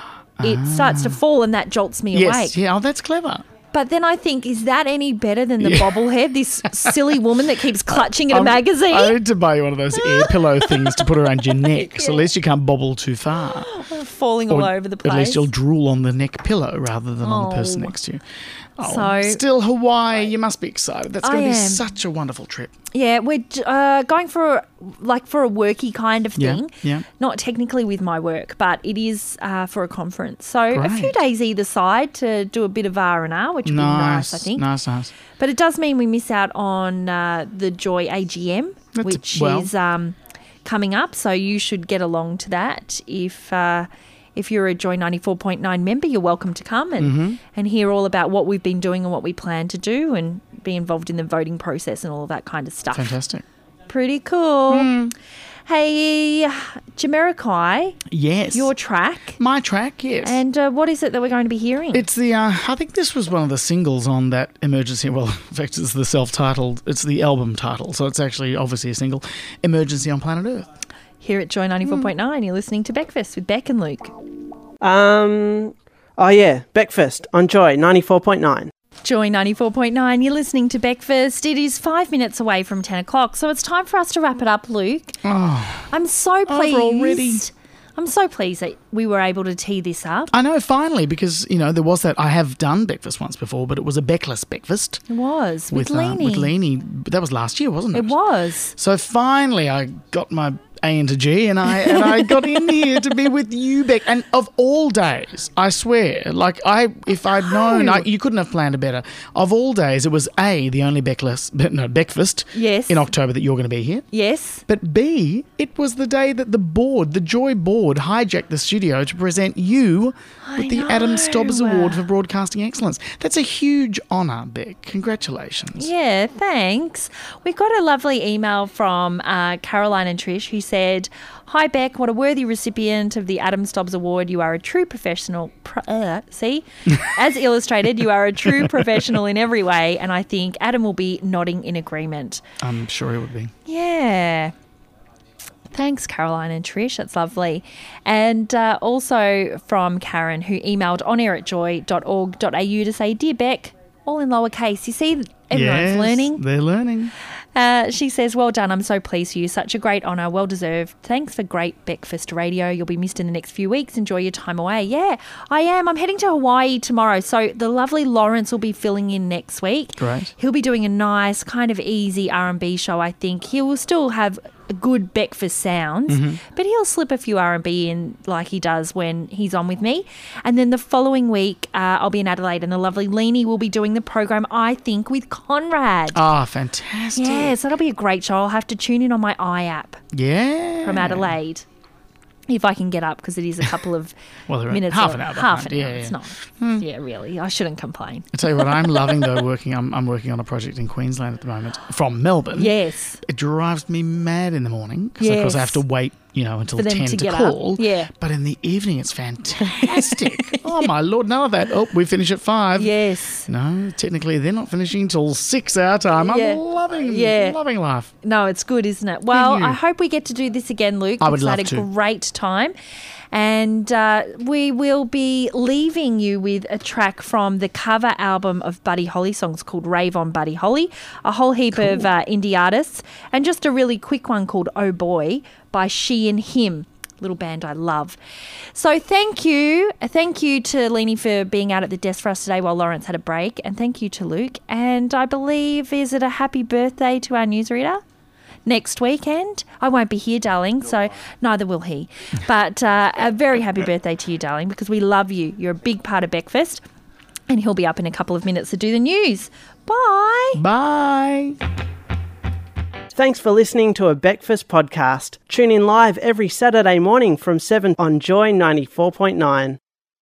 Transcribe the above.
it starts to fall and that jolts me yes. awake. Yeah. Oh, that's clever. But then I think, is that any better than the bobblehead? This silly woman that keeps clutching at a I'm- magazine. I need to buy you one of those ear pillow things to put around your neck, so at least you can't bobble too far. falling all over the place. At least you'll drool on the neck pillow rather than on the person Oh. next to you. Oh, So- still Hawaii. You must be excited. That's going to I be am. such a wonderful trip. yeah, we're j- uh, going for like for a worky kind of Yeah, thing. yeah. Not technically with my work, but it is uh, for a conference. So a few Great. days either side to do a bit of R and R, which would be nice, I think. Nice, nice. But it does mean we miss out on uh, the Joy AGM, That's- which well. is um, coming up. So you should get along to that. If uh, if you're a Joy ninety four point nine member, you're welcome to come and Mm-hmm. and hear all about what we've been doing and what we plan to do, and be involved in the voting process and all of that kind of stuff. Fantastic. Pretty cool. Hey, Jamiroquai, Yes. your track. my track, yes. And uh, what is it that we're going to be hearing? Mm. It's the uh, I think this was one of the singles on that emergency. Well, in fact, it's the self-titled. It's the album title, so it's actually obviously a single. Emergency on Planet Earth. Here at Joy 94.9, you're listening to Breakfast with Beck and Luke. Um, oh yeah, Breakfast on Joy 94.9. Joy 94.9, you're listening to Breakfast. It is five minutes away from 10 o'clock, so it's time for us to wrap it up, Luke. I'm so pleased. already. I'm so pleased that we were able to tee this up. I know, finally, because you know there was that. I have done breakfast once before, but it was a Beckless breakfast It was with, uh, Lainey. with Leany. That was last year, wasn't It it? was. So finally, I got my A into G, and I and I got in here to be with you, Beck. And of all days, I swear, like I, if I'd known, I, you couldn't have planned it better. Of all days, it was A, the only Beckless, no, Beckfast, Yes. in October that you're going to be here. Yes. But B, it was the day that the board, the Joy board, hijacked the studio to present you with the Adam Stobbs know. Award for Broadcasting Excellence. That's a huge honour, Beck. Congratulations. Yeah, thanks. We got a lovely email from uh, Caroline and Trish who said, Hi, Beck, what a worthy recipient of the Adam Stobbs Award. You are a true professional. Pro- uh, see? As illustrated, you are a true professional in every way, and I think Adam will be nodding in agreement. I'm sure it would be. Yeah. Thanks, Caroline and Trish. That's lovely. And uh, also from Karen, who emailed on air at joy.org.au to say, Dear Beck, all in lowercase. You see, everyone's Yes, learning. They're learning. Uh, she says, Well done. I'm so pleased for you. Such a great honour. Well deserved. Thanks for great breakfast radio. You'll be missed in the next few weeks. Enjoy your time away. Yeah, I am. I'm heading to Hawaii tomorrow. So the lovely Lawrence will be filling in next week. Great. He'll be doing a nice kind of easy R&B show, I think. He will still have a good breakfast sounds, but he'll slip a few R&B in like he does when he's on with me. And then the following week, uh, I'll be in Adelaide and the lovely Leanie will be doing the program, I think, with Conrad. Ah, fantastic. Yeah, so that'll be a great show. I'll have to tune in on my iApp Yeah. from Adelaide if I can get up because it is a couple of Well, they're minutes. half or- an hour Half behind. an Yeah, hour. yeah. Hmm. It's not. Yeah, really. I shouldn't complain. I tell you what, I'm loving though working. I'm, I'm working on a project in Queensland at the moment from Melbourne. Yes. It drives me mad in the morning because of course I have to Yes. wait, you know, until For them ten to to, get up. call. Yeah. But in the evening, it's fantastic. oh my lord, none of that. Oh, we finish at five. Yes. No, technically they're not finishing till six our time. I'm Yeah. loving, Yeah. loving life. No, it's good, isn't it? Well, you. I hope we get to do this again, Luke. I would We've had love a to. great time. And uh, we will be leaving you with a track from the cover album of Buddy Holly songs called Rave on Buddy Holly, a whole heap of uh, indie artists, and just a really quick one called Oh Boy by She and Him. Little band I love. So thank you. Thank you to Leni for being out at the desk for us today while Lawrence had a break. And thank you to Luke. And I believe, is it a happy birthday to our newsreader? next weekend. I won't be here, darling, so neither will he. But uh, a very happy birthday to you, darling, because we love you. You're a big part of Breakfast, and he'll be up in a couple of minutes to do the news. Bye. Bye. Thanks for listening to a Breakfast podcast. Tune in live every Saturday morning from 7 on Joy 94.9.